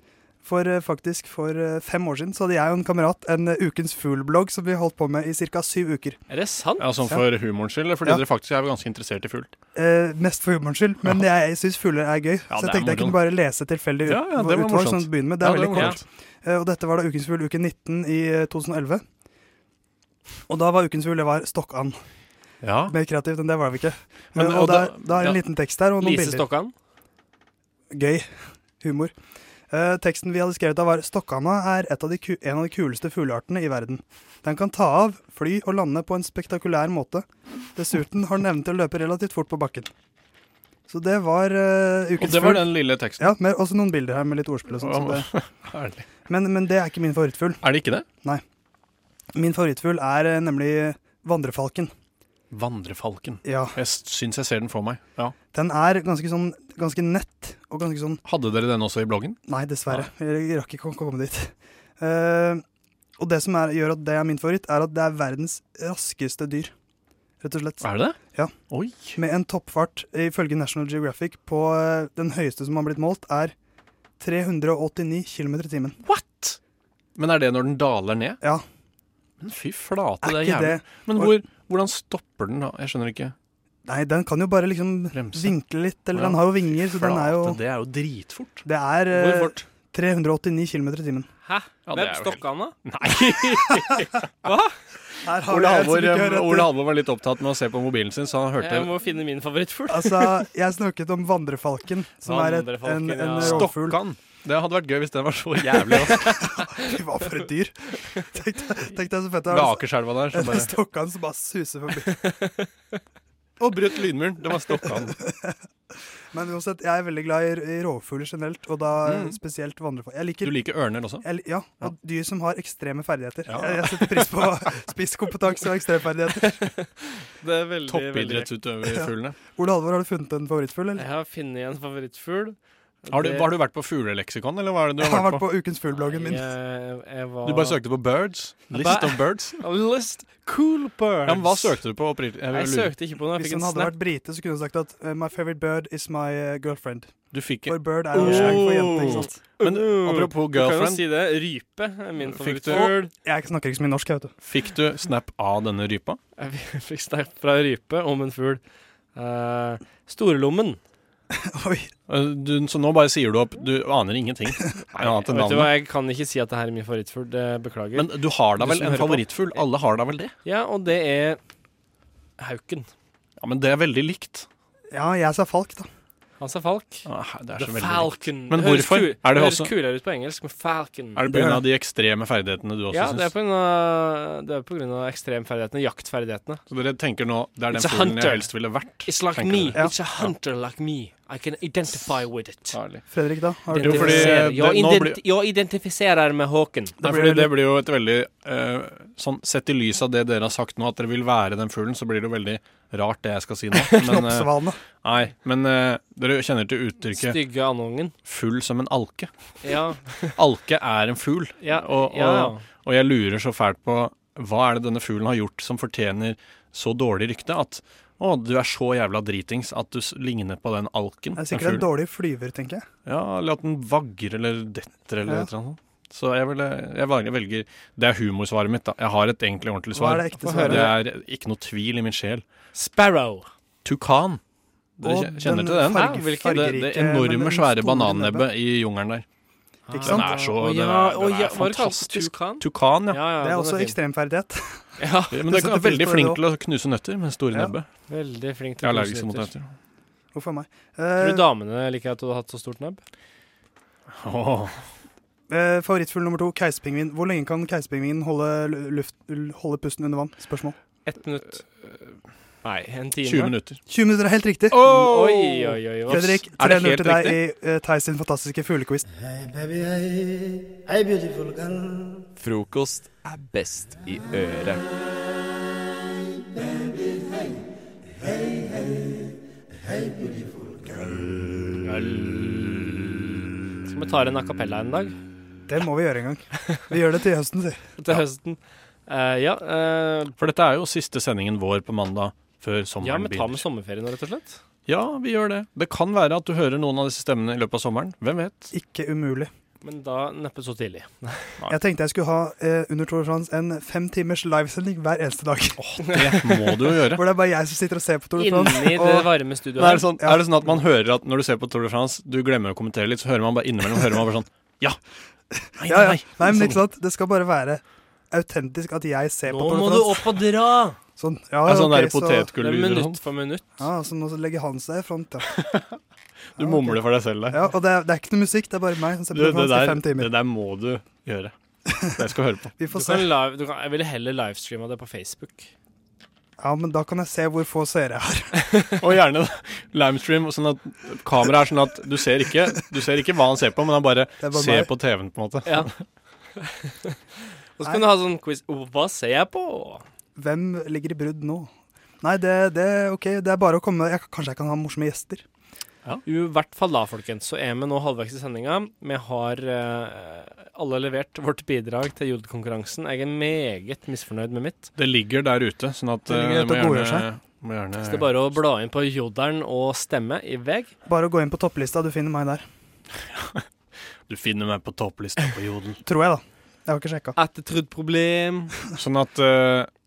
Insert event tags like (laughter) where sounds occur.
For eh, faktisk for eh, fem år siden så hadde jeg og en kamerat en eh, ukens fugleblogg som vi holdt på med i ca. syv uker. Er det sant? Ja, Sånn for humorens skyld, eller fordi Ja. dere faktisk er ganske interessert i fugl. Eh, mest for humorens skyld, men jeg syns fugler er gøy. så det er jeg tenkte jeg moro. kunne bare lese tilfeldig ut- Ja, ja, det var utvalg. morsomt. Sånn å begynne med. Det er Ja, det veldig var kort. Eh, og dette var da Ukens fugl uke 19 i eh, 2011. Og da var Ukens fugl det var Stokkan. Ja. Mer kreativt enn det var vi ikke. Men- Eh, og og da, da- da er en ja. liten tekst her og noen Lise bilder. Stokkan. Gøy. Humor. Eh, teksten vi hadde skrevet da var Stokkana er et av de ku en av de kuleste fugleartene i verden. Den kan ta av, fly og lande på en spektakulær måte. Dessuten har den evnen til å løpe relativt fort på bakken. Så det var eh, Og ukens det var fugl. den lille teksten. Ja, med, også noen bilder her med litt ordspill og sånn. så det- Herlig. Men, men det er ikke min favorittfugl. Er det ikke det? Min favorittfugl er eh, nemlig vandrefalken. Vandrefalken. Ja. Jeg syns jeg ser den for meg. Ja. Den er ganske sånn ganske nett og ganske sånn Hadde dere den også i bloggen? Nei, dessverre. Jeg rakk ikke å komme dit. Eh, og det som er, gjør at det er min favoritt, er at det er verdens raskeste dyr. Rett og slett. Er det det? Ja. Oi. Med en toppfart, ifølge National Geographic, på eh, den høyeste som har blitt målt, er 389 km i timen. What?! Men er det når den daler ned? Ja, Men fy flate, er det er ikke det jævlig. Men Og- hvor, hvordan stopper den da? Jeg skjønner ikke. Nei, den kan jo bare liksom Bremse. vinkle litt, eller Ja. den har jo vinger, så den er jo Flate, det er jo dritfort. Det er Hvor eh, fort? 389 km i timen. Hæ? Ja, Hvem? det er jo helt... Stokkan, da? Nei! (laughs) Her Ole jeg en som Halvor, um, ikke hører Ole etter. Halvor var litt opptatt med å se på mobilen sin, så han hørte Jeg må finne min (laughs) favorittfugl. Altså, jeg snakket om vandrefalken, som er et, en, Vandrefalken, en ja. rovfugl. Stokkan. Det hadde vært gøy hvis den var (laughs) så jævlig rask. Fy, (laughs) Hva for et dyr! Tenk deg, tenk deg så fett det Ved er. Akerselva (laughs) der. Så En (laughs) bare Stokkan som bare suser forbi. Å, brøt lydmuren! Det var Stokkan. Men uansett, jeg er veldig glad i, i rovfugler generelt, og da Mm. spesielt vandrefugler. Jeg Du liker liker ørner også? jeg, li- ja, og dyr som har ekstreme ferdigheter. Ja. Jeg, jeg setter pris på (laughs) spisskompetanse og ekstremferdigheter. Det er veldig, Toppidrettsutøverfuglene. Ole Halvor, har du funnet en favorittfugl, Jeg eller? har funnet en favorittfugl. Har, du- Det- har du vært på fugleleksikon, eller hva er det du Jeg har har vært eh, vært på? på Ukens fugl-bloggen min. Nei, Jeg, jeg var Du bare søkte på birds? Ba- List of birds? A List cool birds. Ja, men hva søkte du på opprinnelig? Jeg Jeg lurer. søkte ikke på noe. Jeg Hvis fikk han en hadde snap. vært brite, så kunne han sagt at eh, 'My favorite bird is my eh, girlfriend'. Du fikk For bird er jo slang for jente, Oh. ikke sant. Men apropos Du kan jo girlfriend, si det. Rype er min Fikk du- favorittfugl. Jeg snakker ikke så mye norsk, jeg, vet du. fikk du snap av denne rypa? Jeg fikk snap fra rype om en fugl. Eh, storlommen. Oi. Eh, Du, så nå bare sier du opp. Du aner (laughs) ingenting annet enn Vet du hva, navnet. jeg kan ikke si at det her er min favorittfugl. det- Beklager. Men du har da Du vel som en hører på. favorittfugl? Alle har da vel det? ja, og det er hauken. Ja, Men det er veldig likt. Ja, jeg sa falk, da. Han sa falk. Ah, Det er The så veldig likt. Falcon. Men Det høres hvorfor? kul- Er det høres også- kulere ut på engelsk med falcon. Er det Det er pga. de ekstreme ferdighetene du også sånn ja, det er syns? på grunn av, det er på grunn av ekstremferdighetene, jaktferdighetene. Så dere tenker nå det er den It's a fuglen hunter. jeg helst ville vært? It's like Tenker me. dere. It's a hunter like me. I can identify with it. Herlig. Fredrik, da? Har du- Jo, fordi Identifiserer. det- jeg, nå ident blir- jeg identifiserer med Håken. Nei, blir fordi det det blir jo et veldig eh, sånn, Sett i lys av det dere har sagt nå, at dere vil være den fuglen, så blir det jo veldig rart det jeg skal si nå. (laughs) Men, eh, Knoppsvalene. nei, men eh, dere kjenner til uttrykket Stygge andungen. 'full som en alke'. Ja, Alke er en fugl, ja, (laughs) Og- og- ja, ja. og jeg lurer så fælt på hva er det denne fuglen har gjort som fortjener så dårlig rykte at å, du er så jævla dritings at du s- ligner på den alken. Det er en sikkert en fugl. dårlig flyver, tenker jeg. Ja, eller at den vagrer eller detter eller Ja. et eller annet. Så jeg, vil, jeg valg- velger Det er humorsvaret mitt, da. Jeg har et egentlig ordentlig Hva svar. er det ekte Få svaret? Det er ikke noe tvil i min sjel. Sparrow. Tukan. Dere Og kje- kjenner den til fargen, den? farge- Ja, hvilken- Det, fargerike, det men enorme, den svære store nebbet. banannebbet i jungelen der. Ikke Den sant? er så Å, den Ah. ja, er, å, den ja, er var det kalt fantastisk. Tukan? Tukan, ja. Ja, ja, Det er den også fin. (laughs) ekstremferdighet. Ja, Men Du det setter er pris på veldig det flink også. til å knuse nøtter med store Ja. nebbet. veldig flink Jeg til er å allergisk kose mot nøtter. nøtter. Hvorfor meg? Tror du Eh, damene liker at du har hatt så stort nebb? Åh. eh, favorittfugl nummer to, keiserpingvin. Hvor lenge kan keiserpingvinen holde, lu- luft- l- holde pusten under vann? Spørsmål. Ett minutt. Nei, en time. 20 minutter. 20 minutter er helt riktig. Oi, oi, oi. hva- Fredrik, Er 3-0 det helt til deg i uh, Theis sin fantastiske fuglequiz. Frokost er best i øret. Skal vi ta en a cappella en dag? Det må vi gjøre en gang. Vi gjør det til høsten, si. Til høsten. Eh, ja, eh, For dette er jo siste sendingen vår på mandag før ja, sommeren men ta begynner. med sommerferien, rett og slett. Ja, vi gjør det. Det kan være at du hører noen av disse stemmene i løpet av sommeren. Hvem vet? Ikke umulig. Men da neppe så tidlig. Jeg tenkte jeg skulle ha eh, under Tour de France en fem timers livesending hver eneste dag. (laughs) Det må du jo gjøre. Hvor det er bare jeg som sitter og ser på Tour de France. Inni det Og varme studioet. Men er, det her. sånn, er det sånn at man hører at når du ser på Tour de France, du glemmer å kommentere litt, så hører man bare innimellom hører man bare sånn Ja! Nei, Ja, ja. nei, Nei, men ikke sant? Det skal bare være autentisk at jeg ser på sånn. Nå Tour må de du France. opp og dra! Sånn, ja, Ja, ok, sånn Det der er potetgulllyder og sånn. minutt for minutt. Så, ja, så nå legger han seg i front, ja. Du Ja, Ah, ok. mumler for deg selv der. Ja, og det er, det er ikke noe musikk, det er bare meg som ser Du, på det, Tour de France i der, fem det timer. der må du gjøre. Det skal jeg høre på. Vi Du får se. kan live, du kan, jeg ville heller livestreama det på Facebook. Ja, men da kan jeg se hvor få seere jeg har. Og gjerne limestream, sånn at kameraet er sånn at du ser ikke Du ser ikke hva han ser på, men han bare Det er bare ser meg. på TV-en, på en måte. Ja. (laughs) og så kan du ha sånn quiz Hva ser jeg på? Hvem ligger i brudd nå? Nei, det, det, ok, det er bare å komme jeg, Kanskje jeg kan ha morsomme gjester. I hvert fall da, folkens, så er vi nå halvveis i sendinga. Vi har eh, alle levert vårt bidrag til jodelkonkurransen. Jeg er meget misfornøyd med mitt. Det ligger der ute, sånn at Det eh, ligger du ute må og godgjør gjerne, må gjerne Så det er bare å bla inn på jodelen og stemme i veg. Bare å gå inn på topplista, du finner meg der. Du finner meg på topplista på (laughs) Jodel. Tror jeg, da. Jeg har ikke sjekka. Ettertrudd problem. Sånn at eh,